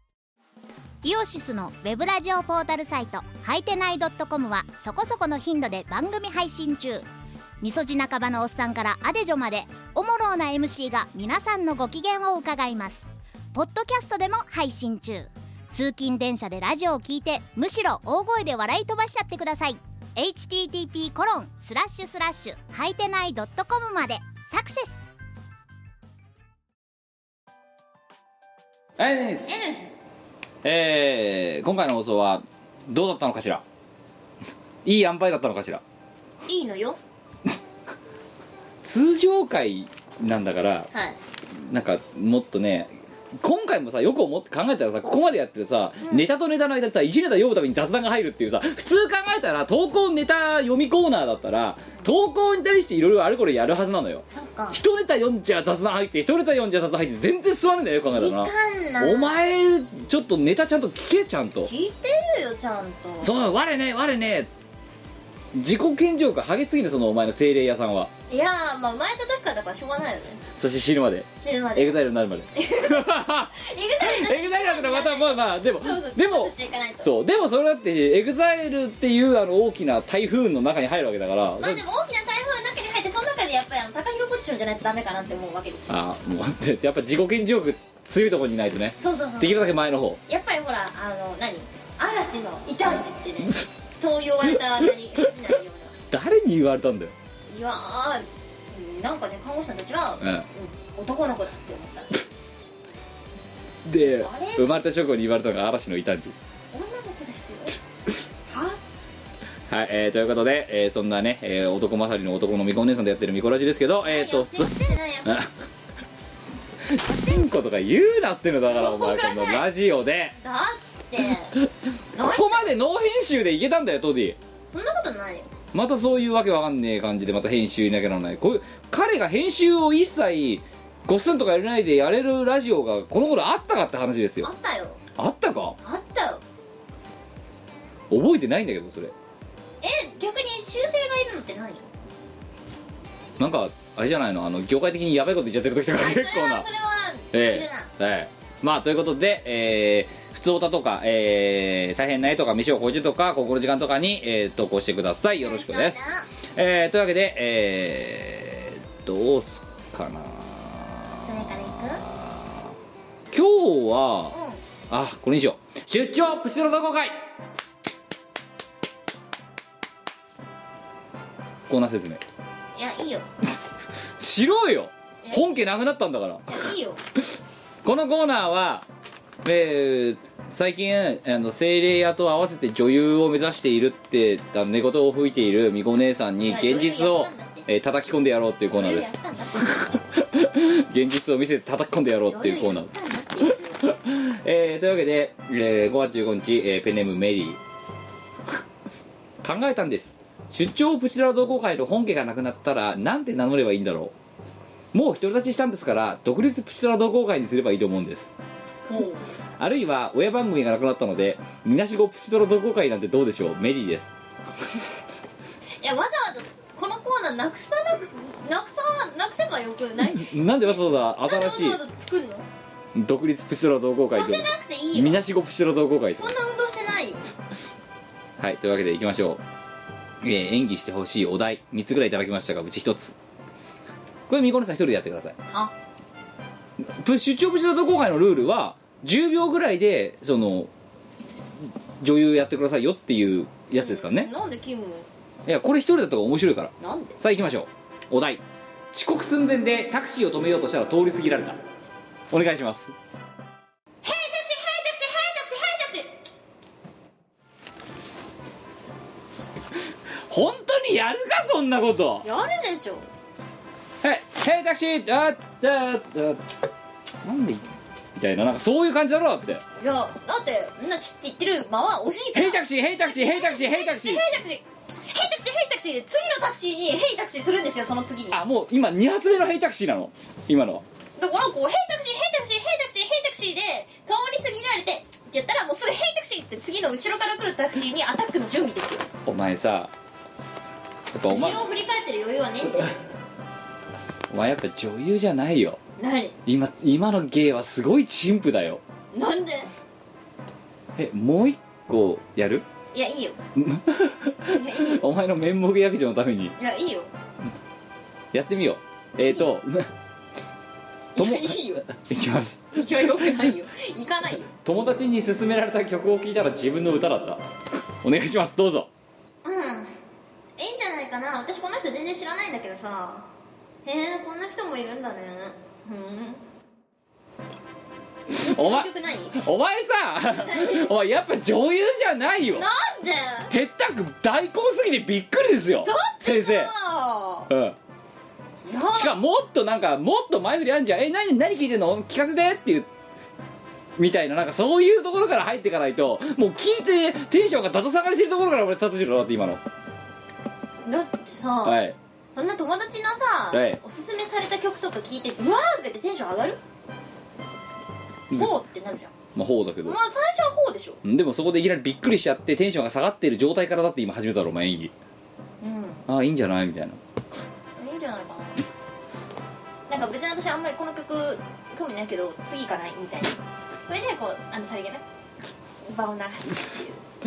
イオシスのウェブラジオポータルサイト「はいてない .com」はそこそこの頻度で番組配信中みそじ半ばのおっさんからアデジョまでおもろうな MC が皆さんのご機嫌を伺いますポッドキャストでも配信中通勤電車でラジオを聞いてむしろ大声で笑い飛ばしちゃってください http コロンスラッシュスラッシュはいてない .com までサクセスはいねですえー、今回の放送はどうだったのかしら いい塩梅だったのかしらいいのよ通常回なんだからはいなんかもっとね今回もさよく思って考えたらさここまでやってるさ、ネタとネタの間でさ1ネタ読むために雑談が入るっていうさ普通考えたら投稿ネタ読みコーナーだったら投稿に対していろいろあれこれやるはずなのよそっか一ネタ読んじゃ雑談入って一ネタ読んじゃ雑談入って全然すまねえんだよよく考えたらんなお前ちょっとネタちゃんと聞けちゃんと聞いてるよちゃんとそう我ね我ね自己顕示欲ハゲすぎるそのお前の精霊屋さんはいやーまあ生まれた時からだからしょうがないよねそして死ぬまで死ぬまでエグザイルになるま でエグザイルだったらまたまあまあでもでもしていかないとそうでもそれだってエグザイルっていうあの大きな台風の中に入るわけだからまあでも大きな台風の中に入ってその中でやっぱりあの高広ポジションじゃないとダメかなって思うわけですよあもうでやっぱ自己顕示欲強いところにいないとねそうそうそうできるだけ前の方やっぱりほらあの何嵐の異端児っ てねそう言われた何恥じないような誰に言われたんだよ、いやーなんかね看護師さんたちは、ううん男の子だって思ったらしいん、であれ生まれた直後に言われたのが嵐の異端児女の子ですよははい、えー、ということで、えーそんなね、えー男勝りの男のみこお姉さんとやってるみこラジですけど えっ、ー、とついてないよあ チンコとか言うなってのだからお前このラジオでだって何ここまでノー編集でいけたんだよトディそんなことないよまたそういうわけわかんねえ感じでまた編集いなきゃならないこういう彼が編集を一切ごっそんとかやれないでやれるラジオがこの頃あったかって話ですあよったよあったかあったよ覚えてないんだけどそれえ逆に修正がいるのって何なんかあれじゃないのあの業界的にやばいこと言っちゃってる時とかあそ結れ構なはそれはいるえな、えええまあということで、えー、普通歌とか、えー、大変な絵とか飯を超えてとか心の時間とかに、えー投稿してくださいよろしくです、えーというわけで、えー、どうすっかな誰から行今日は、あこれにしよう出張プチドラ同好会こんな説明いやいいよしろよえ本家なくなったんだからいいよこのコーナーは、えー最近あの精霊屋と合わせて女優を目指しているってあの寝言を吹いているみこ姉さんにじゃあ女優現実をやったんだって、えー叩き込んでやろうっていうコーナーです女優やったんだって現実を見せて叩き込んでやろうっていうコーナー女優やったんだって別にえーというわけで、えー5月15日、えーペンネームメリー考えたんです出張プチドラ同好会の本家がなくなったらなんて名乗ればいいんだろうもう独り立ちしたんですから独立プチドラ同好会にすればいいと思うんですあるいは親番組がなくなったのでみなしごプチドラ同好会なんてどうでしょうメリーですいやわざわざこのコーナーなくさなくなくさなくせばよくないなんでわざわざなん新でわしざいわざ作るの独立プチドラ同好会さとせなくていいみよなしごプチドラ同好会とそんな運動してないないよはいというわけでいきましょう、えー演技してほしいお題3つぐらいいただきましたがうち1つこれみこねさん一人でやってくださいあプッシュ出張プッシュ同好会のルールは10秒ぐらいでその女優やってくださいよっていうやつですからねなんでキムいやこれ一人だと面白いからなんでさあ行きましょうお題遅刻寸前でタクシーを止めようとしたら通り過ぎられたお願いしますヘイタクシーヘイタクシーヘイタクシーヘイタクシー本当にやるかそんなことやるでしょはいヘイタクシーあっだっなんでみたいななんかそういう感じだろだっていやだってみんなちって言ってる間は惜しいからヘイタクシーヘイタクシーヘイタクシーヘイタクシヘーイタクシーヘイタクシーヘイタクシーで次のタクシーにヘイタクシーするんですよその次にだかあもう今2発目のヘイタクシーなの今のはらこうヘイタクシーヘイタクシーヘイタクシーヘイタクシーで通り過ぎられてってやったらもうすぐヘイタクシーって次の後ろから来るタクシーにアタックの準備ですよお前さやっぱお後前ろを振り返ってる余裕はねえんだよお前やっぱ女優じゃないよ何今今の芸はすごい陳腐だよなんでえもう一個やるいやいい よいやいいよお前の面目役所のためにいやいいよやってみようえっ、ー、とといやもいいよいきますいやよくないよ行かないよ友達に勧められた曲を聴いたら自分の歌だったお願いしますどうぞうんいいんじゃないかな私この人全然知らないんだけどさへえこんな人もいるんだねふんお前その曲何お前さお前やっぱ女優じゃないよなんでへったく大根すぎてびっくりですよだって先生さうんいやしかももっとなんかもっと前振りあんじゃん「え何何聞いてんの聞かせて」っていうみたいななんかそういうところから入っていかないともう聞いてテンションがだだ下がりしてるところから俺スタートしてるのだって今のだってさ、はいそんな友達のさ、はいおすすめされた曲とか聞いてうわーとか言ってテンション上がる、うんほうってなるじゃんまあほうだけどまあ最初はほうでしょうんでもそこでいきなりびっくりしちゃってテンションが下がってる状態からだって今始めたろお前演技うんああいいんじゃないみたいないいんじゃないかななんか別に私あんまりこの曲興味ないけど次行かないみたいなそれでこうあのさりげなく場を流すっ